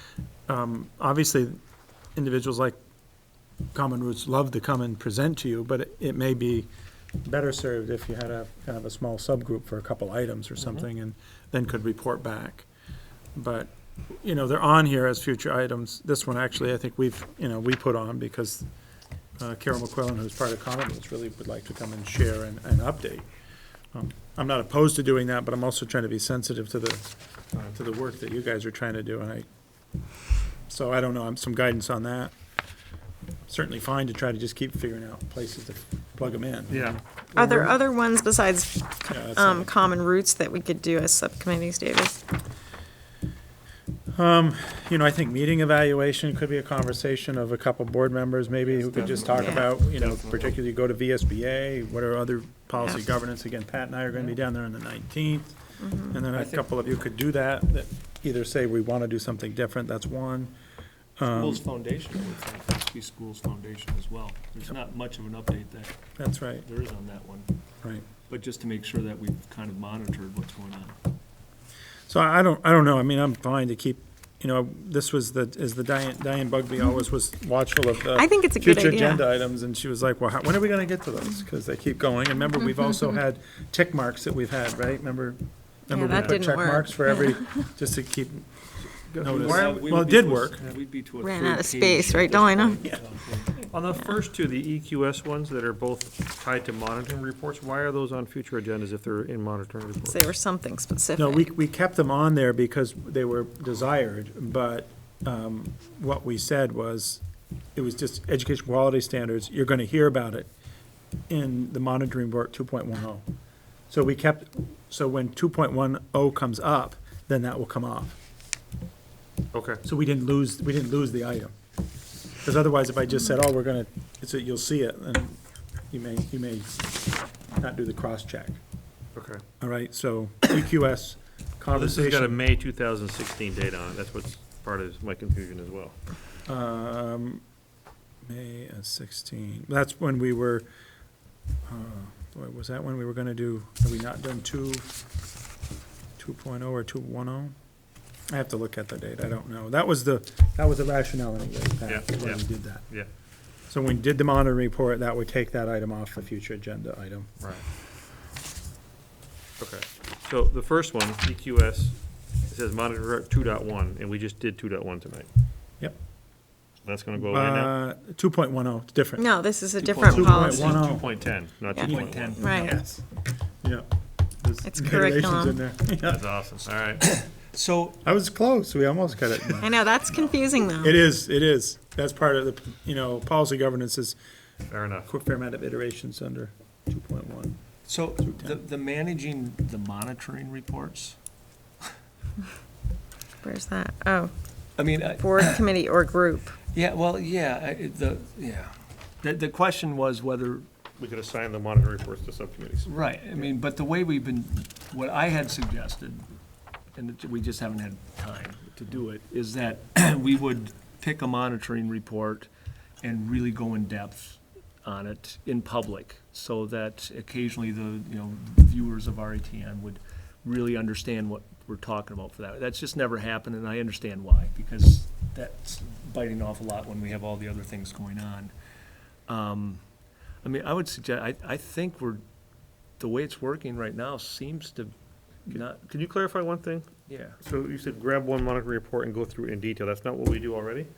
Um, obviously, individuals like Common Roots love to come and present to you, but it- it may be better served if you had a, kind of a small subgroup for a couple items or something and then could report back. But, you know, they're on here as future items. This one, actually, I think we've, you know, we put on because uh, Carol McQuillan, who's part of Common Roots, really would like to come and share and, and update. Um, I'm not opposed to doing that, but I'm also trying to be sensitive to the, uh, to the work that you guys are trying to do, and I, so I don't know, I'm some guidance on that. Certainly fine to try to just keep figuring out places to plug them in. Yeah. Are there other ones besides Yeah, that's um, it. common roots that we could do as subcommittees, Davis? You know, I think meeting evaluation could be a conversation of a couple board members, maybe, who could just talk about, definitely. you know, particularly go to VSBA, what are other policy Yeah. governance, again, Pat and I are gonna be down there on the nineteenth, Mm-hmm. and then a couple of you could do that, that either say we wanna do something different, that's one. School's foundation, I would think, must be school's foundation as well. There's not much of an update that That's right, there is on that one, right. but just to make sure that we've kind of monitored what's going on. So I I don't, I don't know, I mean, I'm fine to keep, you know, this was the, is the Diane, Diane Bugby always was watchful of the. I think it's a good Future idea. agenda items, and she was like, well, how- when are we gonna get to those? Because they keep going, and remember, we've also had tick marks that we've had, right, remember? remember Mm-hmm. Yeah, we that put didn't Check work. marks for every, just to keep Oh, notice. Why We Well, would it be did to a- work. We'd be to a Ran third out of page space, at right, this don't I know? point, so. On the first two, the EQS ones that are both tied to monitoring reports, why are those on future agendas if they're in monitoring reports? Say or something specific. No, we, we kept them on there because they were desired, but um, what we said was, it was just education quality standards, you're gonna hear about it in the monitoring report two point one oh. So we kept, so when two point one oh comes up, then that will come off. Okay, So we didn't lose, we didn't lose the item. Because otherwise, if I just said, oh, we're gonna, it's, a- you'll see it, and you may, you may not do the cross-check. okay. All right, so EQS This conversation. has got a May 2016 date on it, that's what's part of my confusion as well. Um, May of sixteen, that's when we were, uh, boy, was that when we were gonna do, have we not done two, two or two one oh? I have to look at the date, I don't know. That was the, that was the rationale anyway, Pat, Yeah, when we yeah. did that. Yeah. So when we did the monitoring report, that would take that item off the future agenda item. Right. Okay, so the first one, EQS, it says monitor 2.1, and we just did 2.1 tonight. Yep. That's gonna go away now? Uh, two point one oh, it's different. No, this is a Two different point- Two policy. point one oh, 2.10, not Yeah. 2.1. Right. yes, yeah. There's It's iterations curriculum. in there. Yeah. That's awesome, all right. So, I was close, we almost got it. I know, that's confusing though. It is, it is. That's part of the, you know, policy governance is Fair a enough. quick fair amount of iterations under two point one. so the, the managing the monitoring reports, Where's that? Oh, I mean, I- board, committee, or group. yeah, well, yeah, I- it- the, yeah. The, the question was whether We could assign the monitor reports to subcommittees. Right, I mean, but the way we've been, what I had suggested, and it- we just haven't had time to do it, is that we would pick a monitoring report and really go in depth on it in public, so that occasionally the, you know, viewers of RETN would really understand what we're talking about for that. That's just never happened, and I understand why, because that's biting off a lot when we have all the other things going on. Um, I mean, I would suggest, I, I think we're, the way it's working right now seems to not, Could you clarify one thing? yeah. So you said grab one monitoring report and go through in detail, that's not what we do already?